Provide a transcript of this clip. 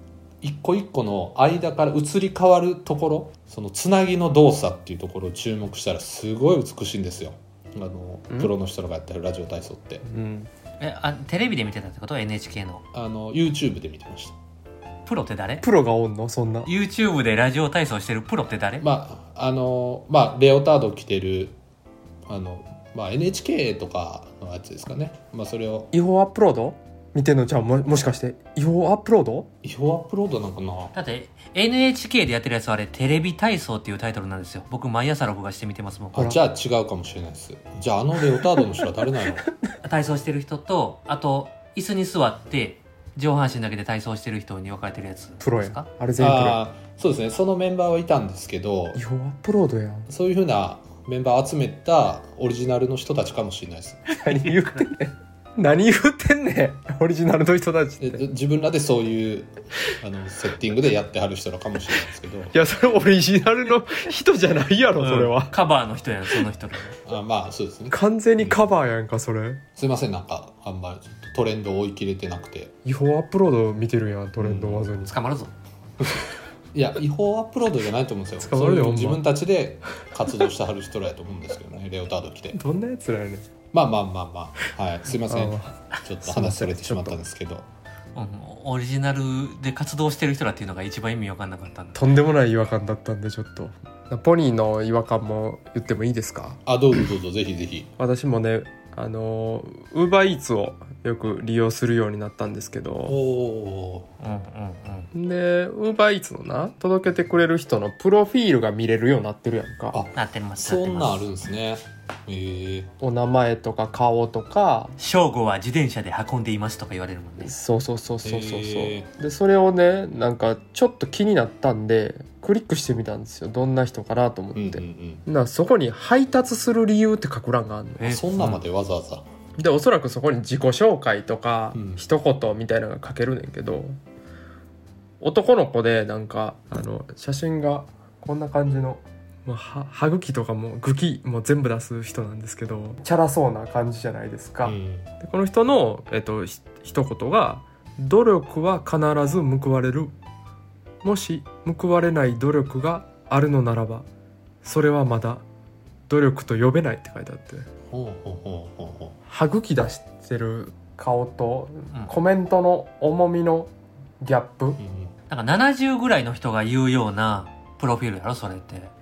一個一個の間から移り変わるところそのつなぎの動作っていうところを注目したらすごい美しいんですよあのうんプロの人らがやってるラジオ体操ってうんえあテレビで見てたってこと NHK のあの YouTube で見てましたププロって誰プロがおんのそんな YouTube でラジオ体操してるプロって誰、まああのまあレオタード着てるあの、まあ、NHK とかのやつですかね、まあ、それを違法アップロード見てんのじゃあももしかして違法アップロード違法アップロードなのかなだって NHK でやってるやつはあれテレビ体操っていうタイトルなんですよ僕毎朝録画して見てますもんあじゃあ違うかもしれないですじゃああのレオタードの人は誰なの体操してる人とあと椅子に座って上半身だけで体操してる人に分かれてるやつプロですやかあれ全員プロやあーそうですねそのメンバーはいたんですけど違法アップロードやんそういうふうなメンバーを集めたオリジナルの人たちかもしれないです何言ってんねん 何言ってんねんオリジナルの人たち でってい自分らでそういうあのセッティングでやってはる人のかもしれないですけどやそれオリジナルの人じゃないやろそれうんは、カバーの人やんその人らあまあそうですね完全にカバーやんかそれすいませんなんかあんまりちょっとトレンドを追い切れてなくて違法アップロード見てるやんトレンドわずに、捕まるぞいや違法アップロードじゃないと思うんですよ捕まそるれよをほんま自分たちで活動してはる人らやと思うんですけどねレ オタード着てどんなやつらやねんまあまあまあまあはいすいませんあちょっと話されてしまったんですけどうんオリジナルで活動してる人らっていうのが一番意味わかんなかったんだとんでもない違和感だったんでちょっとポニーの違和感も言ってもいいですかあどうぞどうぞぜひぜひ私もねあのウーバーイーツをよく利用するようになったんですけおどおうんうんうんでウーバーイーツのな届けてくれる人のプロフィールが見れるようになってるやんあかなってますそんなんあるるんですねへえお名前とか顔とか正吾は自転車で運んでいますとか言われるもんねそうそうそうそうそうそう、へでそれをねなんかちょっと気になったんでクリックしてみたんですよどんな人かなと思っうんうんうて、んなそこに配達する理由って書く欄があるのえそんなんまでわざわざでおそらくそこに自己紹介とか、うん一言みたいなのが書けるねんけど男の子でなんかあの写真がこんな感じのもうは歯茎とかもグキもう全部出す人なんですけどチャラそうな感じじゃないですか、うんでこの人の、えっと、ひ一言が「努力は必ず報われる」「もし報われない努力があるのならばそれはまだ努力と呼べない」って書いてあってほうほうほうほうほ歯茎出してる顔とうんコメントの重みのギャップ、ううんなんか70ぐらいの人が言うようなプロフィールやろそれって